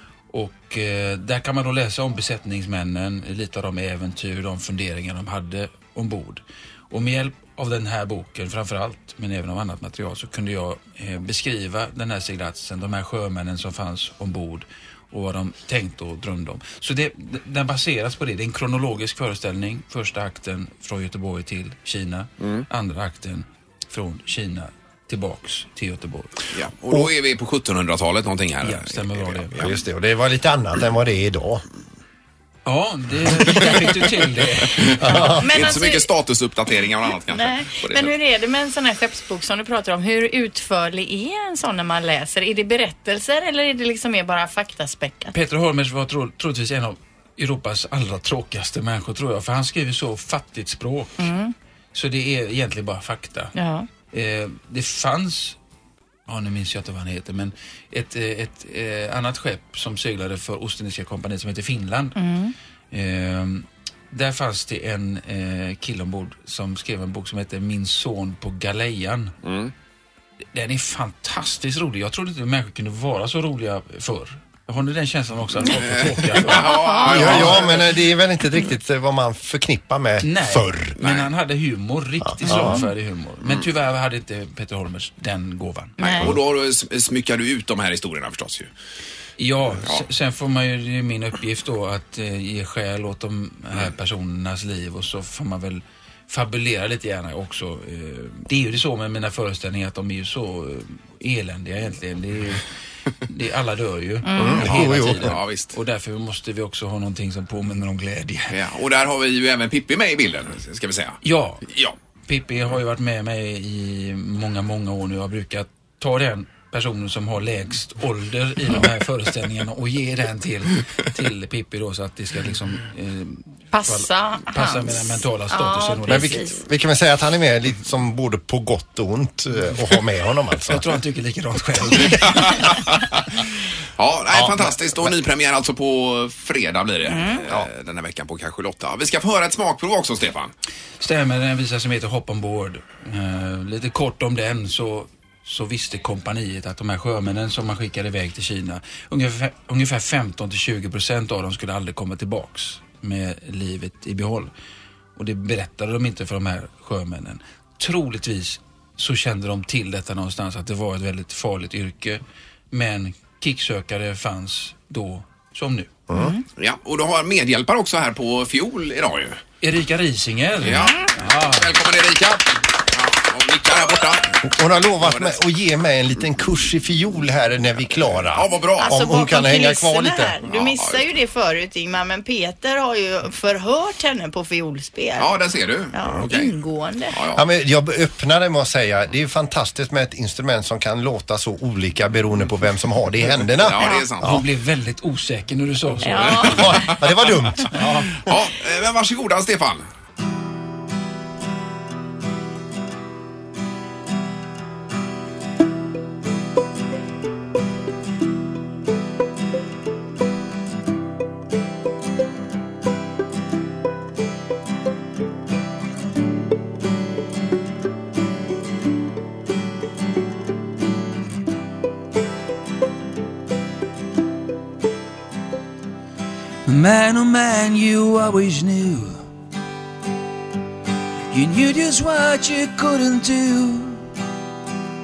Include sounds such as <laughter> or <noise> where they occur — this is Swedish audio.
Och eh, där kan man då läsa om besättningsmännen, lite av de äventyr, de funderingar de hade ombord. Och med hjälp av den här boken framför allt, men även av annat material, så kunde jag eh, beskriva den här seglatsen, de här sjömännen som fanns ombord och vad de tänkte och drömde om. Så det, d- den baseras på det. Det är en kronologisk föreställning. Första akten från Göteborg till Kina. Andra akten från Kina tillbaks till Göteborg. Ja. Och då är vi på 1700-talet någonting här. Ja, stämmer bra det. Ja, just det. Och det var lite annat än vad det är idag. Ja, det, där fick du till det. <laughs> Ja, Men inte alltså- så mycket statusuppdateringar och annat kanske. Nej. på det Men sättet. hur är det med en sån här skeppsbok som du pratar om? Hur utförlig är en sån när man läser? Är det berättelser eller är det liksom mer bara faktaspäckat? Peter Holmers var tro, troligtvis en av Europas allra tråkigaste människor tror jag, för han skriver så fattigt språk. Mm. Så det är egentligen bara fakta. Ja. Eh, det fanns, ja nu minns jag inte vad han heter, men ett, eh, ett eh, annat skepp som seglade för Ostindiska kompaniet som heter Finland. Mm. Eh, där fanns det en eh, kille ombord som skrev en bok som heter Min son på galejan. Mm. Den är fantastiskt rolig. Jag trodde inte människor kunde vara så roliga förr. Har ni den känslan också? Att folk var tråkiga förr? <laughs> Ja, ja, men eh, det är väl inte riktigt eh, vad man förknippar med Nej, förr. men han hade humor, riktigt Ja. slagfärdig humor. Men Mm. tyvärr hade inte Peter Holmers den gåvan. Nej. Och då har du- sm- smyckar du ut de här historierna förstås ju. Ja, se- sen får man ju, det är min uppgift då att eh, ge skäl åt de Mm. här personernas liv och så får man väl fabulera lite gärna också. Eh, det är ju det så med mina föreställningar att de är ju så eh, eländiga egentligen. Det är ju, det, alla dör ju Jo, hela jo. tiden. Mm. Ja, Och därför måste vi också ha någonting som påminner om glädje. Ja, och där har vi ju även Pippi med i bilden, ska vi säga. Ja. ja. Pippi har ju varit med mig i många, många år nu. Jag brukar ta den personen som har lägst ålder i de här föreställningarna och ge den till, till Pippi då så att det ska liksom eh, Passa fall- passa hans- med den mentala statusen. Ja, och Men det. vi, vi kan väl säga att han är med lite som både på gott och ont eh, och ha med honom alltså. Jag tror han tycker likadant själv. Ja, nej, fantastiskt. Och nypremiär alltså på fredag blir det. Ja. Den här veckan på kanske Lotta. Vi ska få höra ett smakprov också, Stefan. Stämmer en visa som heter Hop on board. Eh, lite kort om den så, så visste kompaniet att de här sjömännen som man skickade iväg till Kina, ungefär, ungefär 15 till 20 procent av dem skulle aldrig komma tillbaks med livet i behåll. Och det berättade de inte för de här sjömännen. Troligtvis så kände de till detta någonstans att det var ett väldigt farligt yrke. Men kicksökare fanns då som nu. Mm. Ja, och du har en medhjälpare också här på fiol idag ju. Erika Risinger. Mm. Ja. Välkommen Erika! Ja, och Micke här borta. Hon har lovat mig att ge mig en liten kurs i fiol här när vi är klara. Ja, vad bra. Om hon bakom kan hänga kvar Alltså, kulisserna lite. Här. Du missar ju det förut Ingmar, men Peter har ju förhört henne på fiolspel. Ja, där ser du. Ja, Okej. Ingående. Ja, men jag öppnade med att säga, det är fantastiskt med ett instrument som kan låta så olika beroende på vem som har det i händerna. Ja, det är sant. Hon blev väldigt osäker när du sa så. Ja, det var dumt. Ja. ja, eh, men varsågoda Stefan. A man, oh man, you always knew. You knew just what you couldn't do